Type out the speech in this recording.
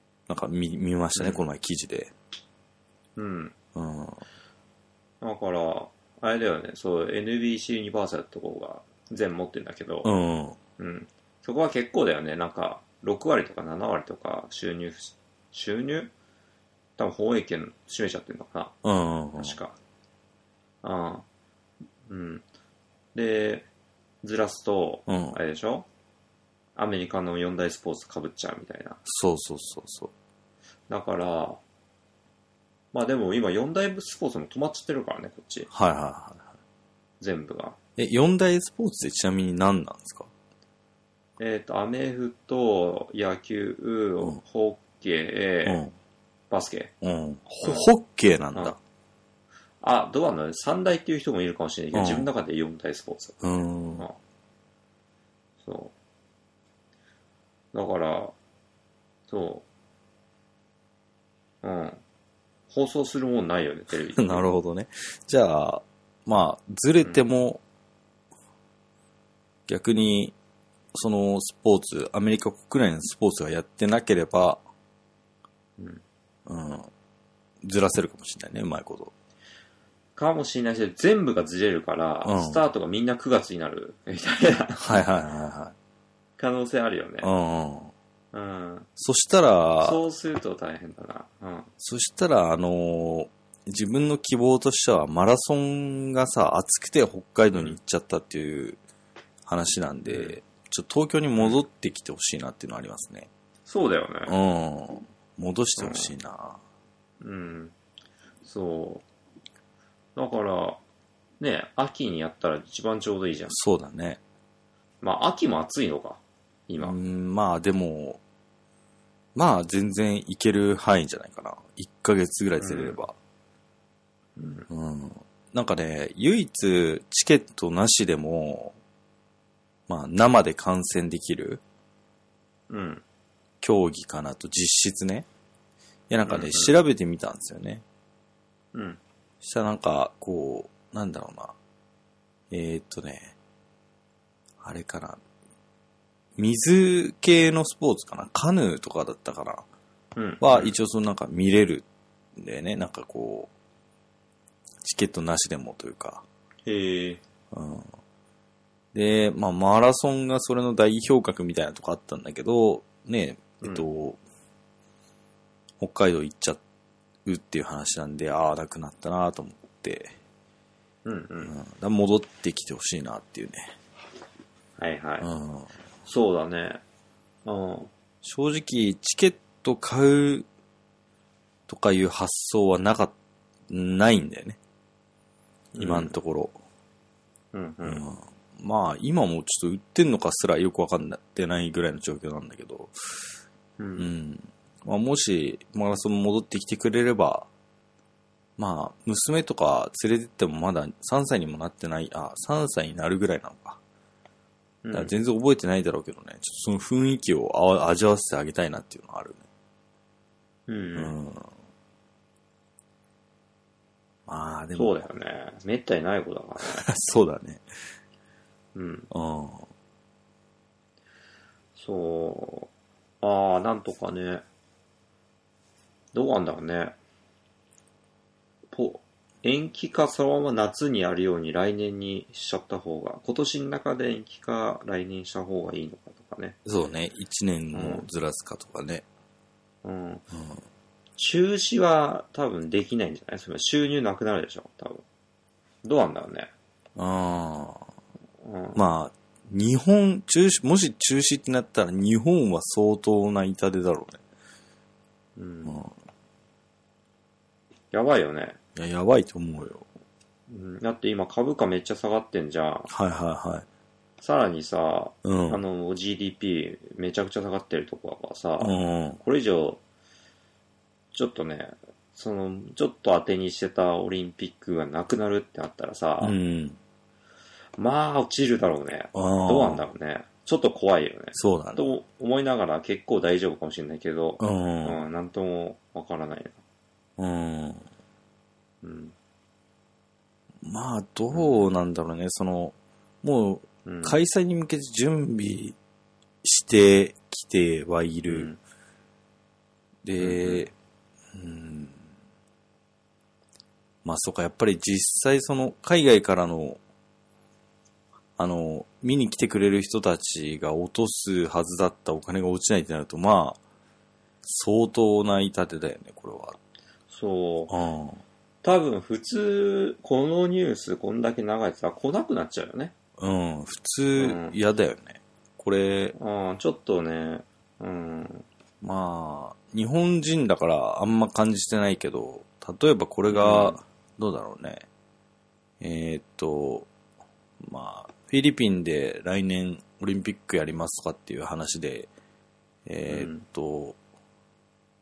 なんか見見ましたね、うんこの前記事で。うん。うん。だから、あれだよね、そう、NBC ユニバーサルってとこが全部持ってるんだけど、うん。うん。そこは結構だよね。なんか、6割とか7割とか収入し、収入多分放映権占めちゃってるのかうん。うんな確か。ああ。うん。で、ずらすと、うんあ。れでしょアメリカの4大スポーツ被っちゃうみたいな。そうそうそうそう。だから、まあでも今4大スポーツも止まっちゃってるからね、こっち。はいはいは全部が。い。え、四大スポーツってちなみに何なんですかえっ、と、アメフト、野球、うんホッケー、うん。バスケ。うん。ホホッケーなんだ。あ、どうなの三大っていう人もいるかもしれないけど、うん自分の中で四大スポーツ。うん。うん。。そう。だから、そう。うん。放送するもんないよね、テレビ なるほどね。じゃあ、まあ、ずれても、逆に、そのスポーツ、アメリカ国内のスポーツがやってなければ、うんうん。ずらせるかもしれないね、うまい こと。かもしれないし、全部がずれるから、うんスタートがみんな9月になる、みたいな はいはいはいは可能性あるよねい。う。ん、うん。うん。そしたら、そうすると大変だな。そしたら、あのー自分の希望としては、マラソンがさ、暑くて北海道に行っちゃったっていう話なんで、うんちょっと東京に戻ってきてほしいなっていうのはありますね。うん。そうだよね。うん。戻してほしいな。うん。そう。だから、ね、秋にやったら一番ちょうどいいじゃん。そうだね。まあ、秋も暑いのか、今。うん、まあでも、まあ全然いける範囲じゃないかな。1ヶ月ぐらいずれれば。うん。うん。なんかね、唯一チケットなしでも、まあ生で観戦できるうん。競技かなと、実質ね。いや、なんかうんうね、ん調べてみたんですよね。うん。そしたらなんか、こう、なんだろうな。えー、っとね、あれかな。水系のスポーツかなカヌーとかだったかなうん。は一応そのなんか見れるんだよね。なんかこう、チケットなしでもというか。へえ。うん。で、まあマラソンがそれの代表格みたいなとこあったんだけど、ねえ、えっと、北海道行っちゃうっていう話なんで、ああ、なくなったなと思って、うんう。うんん、だから戻ってきてほしいなっていうね。はいはい。うん。そうだね。うん。正直、チケット買うとかいう発想はなかっ、ないんだよね。今のところ。うんううんん。まあ、今もちょっと売ってんのかすらよくわかんなってないぐらいの状況なんだけど、う。うんん。まあ、もし、マラソン戻ってきてくれれば、まあ、娘とか連れてってもまだ3歳にもなってない、あ、3歳になるぐらいなのか。うだんから全然覚えてないだろうけどね、ちょっとその雰囲気をあわ味わわせてあげたいなっていうのはあるね。う。うんん。まあ、でも、そうだよね。めったにない子だからね。 そうだね。うん。うん。そう。ああ、なんとかね。どうなんだろうね。ぽ、延期かそのまま夏にやるように来年にしちゃった方が、今年の中で延期か来年した方がいいのかとかね。そうね、1年をずらすかとかね。うん。うん中止は多分できないんじゃないそれ収入なくなるでしょ多分。どうなんだろうね。ああ。うん。まあ、日本、中止、もし中止ってなったら日本は相当な痛手だろうね。うん、うやばいよね。ん。いや、やばいと思うよ。うん、だって今株価めっちゃ下がってんじゃん。はいはいはい。さらにさ、うん。あの、GDP めちゃくちゃ下がってるとこだからさ、うん。これ以上、ちょっとね、その、ちょっと当てにしてたオリンピックがなくなるってなったらさ、うん。まあ落ちるだろうね。ああ。どうなんだろうね。ちょっと怖いよね。そうだね。と思いながら結構大丈夫かもしれないけど、う。うんん、なんともわからないうな。ん。うん。まあ、どうなんだろうね。その、もう、うん、開催に向けて準備してきてはいる。うんで、うん。まあそうか、やっぱり実際その海外からの、あの、見に来てくれる人たちが落とすはずだったお金が落ちないってなると、まあ、相当な痛手だよね、これは。そう。うん。多分普通、このニュースこんだけ長いやつは来なくなっちゃうよね。うん、普うん通嫌だよね。これ、うん、ちょっとね、うん、まあ、日本人だからあんま感じてないけど、例えばこれうんが、どうだろうね。えーっと、まあ、フィリピンで来年オリンピックやりますとかっていう話で、えーっと、